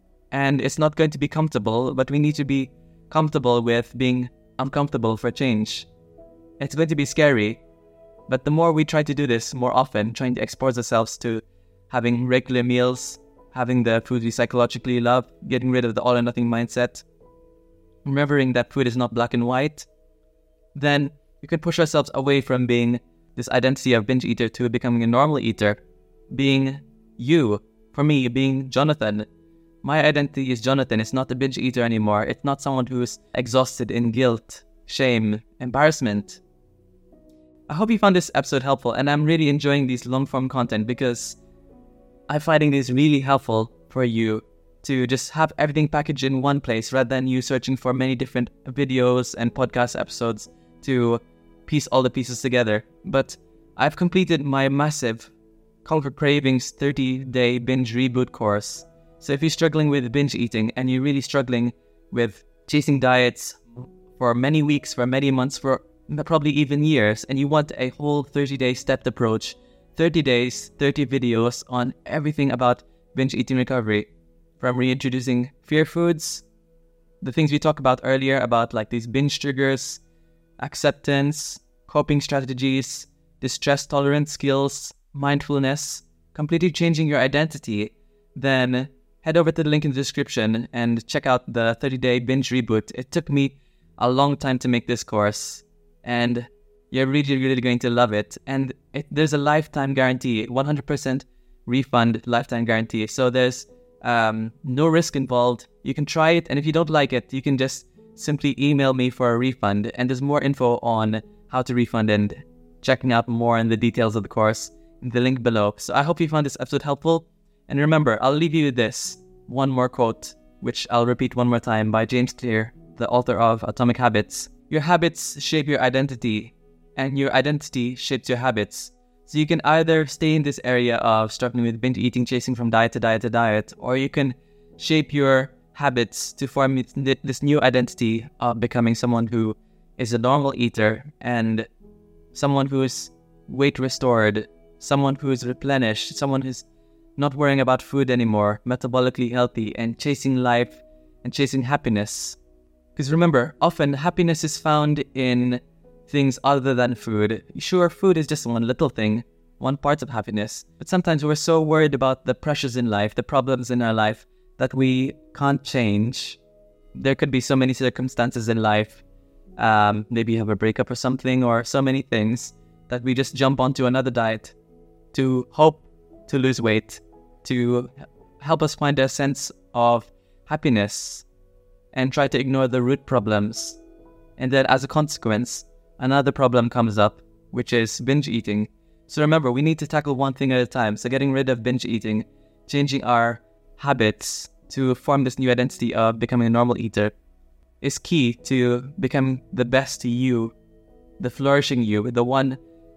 and it's not going to be comfortable, but we need to be comfortable with being uncomfortable for change. It's going to be scary, but the more we try to do this more often, trying to expose ourselves to having regular meals, having the food we psychologically love, getting rid of the all or nothing mindset, remembering that food is not black and white, then we can push ourselves away from being this identity of binge eater to becoming a normal eater. being you. For me, being Jonathan. My identity is Jonathan. It's not a binge eater anymore. It's not someone who's exhausted in guilt, shame, embarrassment. I hope you found this episode helpful, and I'm really enjoying these long form content because I'm finding this really helpful for you to just have everything packaged in one place rather than you searching for many different videos and podcast episodes to piece all the pieces together. But I've completed my massive Conquer Cravings 30 day binge reboot course. So if you're struggling with binge eating and you're really struggling with chasing diets for many weeks, for many months, for probably even years, and you want a whole 30 day stepped approach, 30 days, 30 videos on everything about binge eating recovery, from reintroducing fear foods, the things we talked about earlier about like these binge triggers, acceptance, coping strategies, distress tolerance skills, mindfulness, completely changing your identity, then head over to the link in the description and check out the 30 day binge reboot. It took me a long time to make this course, and you're really, really going to love it. And it, there's a lifetime guarantee, 100% refund lifetime guarantee. So there's um, no risk involved. You can try it, and if you don't like it, you can just simply email me for a refund. And there's more info on how to refund and checking out more on the details of the course in the link below. So I hope you found this episode helpful. And remember, I'll leave you with this one more quote, which I'll repeat one more time by James Clear, the author of Atomic Habits. Your habits shape your identity, and your identity shapes your habits. So you can either stay in this area of struggling with binge eating, chasing from diet to diet to diet, or you can shape your habits to form this new identity of becoming someone who is a normal eater and someone who is weight restored, someone who is replenished, someone who's not worrying about food anymore, metabolically healthy, and chasing life and chasing happiness. Because remember, often happiness is found in things other than food. Sure, food is just one little thing, one part of happiness, but sometimes we're so worried about the pressures in life, the problems in our life, that we can't change. There could be so many circumstances in life. Um, maybe you have a breakup or something, or so many things that we just jump onto another diet to hope to lose weight, to help us find a sense of happiness and try to ignore the root problems. And then, as a consequence, another problem comes up, which is binge eating. So remember, we need to tackle one thing at a time. So getting rid of binge eating, changing our habits to form this new identity of becoming a normal eater is key to become the best you, the flourishing you, the one